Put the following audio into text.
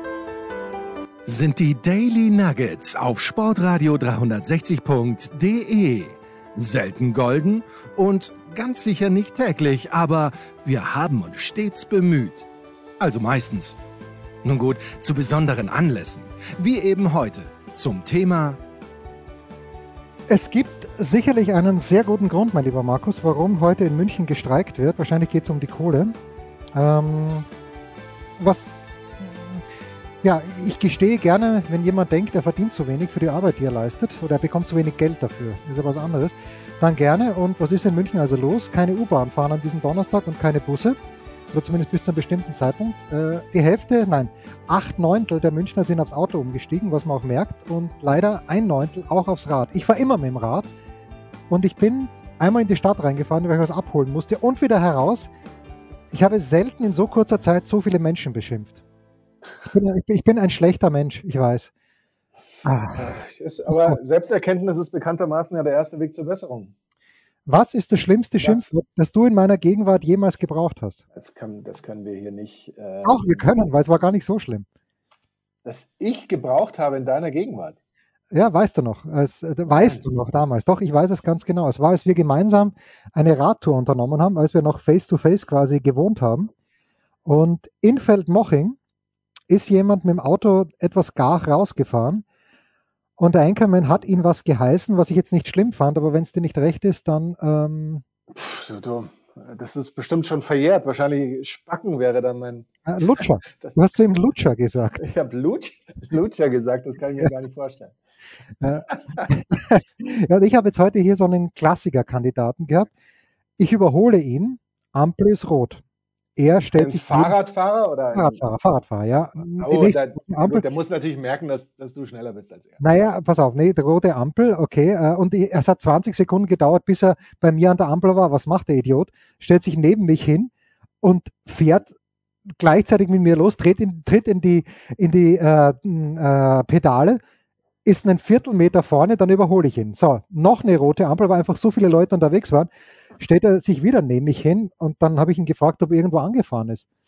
sind die Daily Nuggets auf Sportradio 360.de. Selten golden und ganz sicher nicht täglich, aber wir haben uns stets bemüht. Also meistens. Nun gut, zu besonderen Anlässen, wie eben heute zum Thema Es gibt sicherlich einen sehr guten Grund, mein lieber Markus, warum heute in München gestreikt wird. Wahrscheinlich geht es um die Kohle. Ähm, was, ja, ich gestehe gerne, wenn jemand denkt, er verdient zu wenig für die Arbeit, die er leistet, oder er bekommt zu wenig Geld dafür, ist ja was anderes, dann gerne. Und was ist in München also los? Keine U-Bahn fahren an diesem Donnerstag und keine Busse, oder zumindest bis zu einem bestimmten Zeitpunkt. Äh, die Hälfte, nein, acht Neuntel der Münchner sind aufs Auto umgestiegen, was man auch merkt, und leider ein Neuntel auch aufs Rad. Ich fahre immer mit dem Rad und ich bin einmal in die Stadt reingefahren, weil ich was abholen musste und wieder heraus. Ich habe selten in so kurzer Zeit so viele Menschen beschimpft. Ich bin, ich bin ein schlechter Mensch, ich weiß. Ah, Ist, aber Selbsterkenntnis ist bekanntermaßen ja der erste Weg zur Besserung. was ist das schlimmste Schimpfwort, das du in meiner Gegenwart jemals gebraucht hast? Das, kann, das können wir hier nicht. Äh, Auch wir können, weil es war gar nicht so schlimm. Das ich gebraucht habe in deiner Gegenwart. Ja, weißt du noch. Es, äh, weißt du noch damals. Doch, ich weiß es ganz genau. Es war, als wir gemeinsam eine Radtour unternommen haben, als wir noch face-to-face quasi gewohnt haben. Und in Feldmoching ist jemand mit dem Auto etwas gar rausgefahren. Und der Anchorman hat ihn was geheißen, was ich jetzt nicht schlimm fand, aber wenn es dir nicht recht ist, dann ähm, Pff, du, du, das ist bestimmt schon verjährt. Wahrscheinlich Spacken wäre dann mein. äh, Lutscher. Das, Du hast zu ihm Lutscher gesagt. ich habe Blut, Lutscher gesagt, das kann ich mir gar nicht vorstellen. Ja, und ich habe jetzt heute hier so einen Klassiker-Kandidaten gehabt. Ich überhole ihn. Ampel ist rot. Er stellt Ein sich Fahrradfahrer oder ein, Fahrradfahrer, Fahrradfahrer, ja. Oh, da, Ampel. gut, der muss natürlich merken, dass, dass du schneller bist als er. Naja, pass auf, nee, rote Ampel, okay. äh, Und es hat 20 Sekunden gedauert, bis er bei mir an der Ampel war. Was macht der Idiot? Stellt sich neben mich hin und fährt gleichzeitig mit mir los, tritt in, tritt in die, in die äh, äh, Pedale, ist einen Viertelmeter vorne, dann überhole ich ihn. So, noch eine rote Ampel, weil einfach so viele Leute unterwegs waren, stellt er sich wieder neben mich hin und dann habe ich ihn gefragt, ob er irgendwo angefahren ist.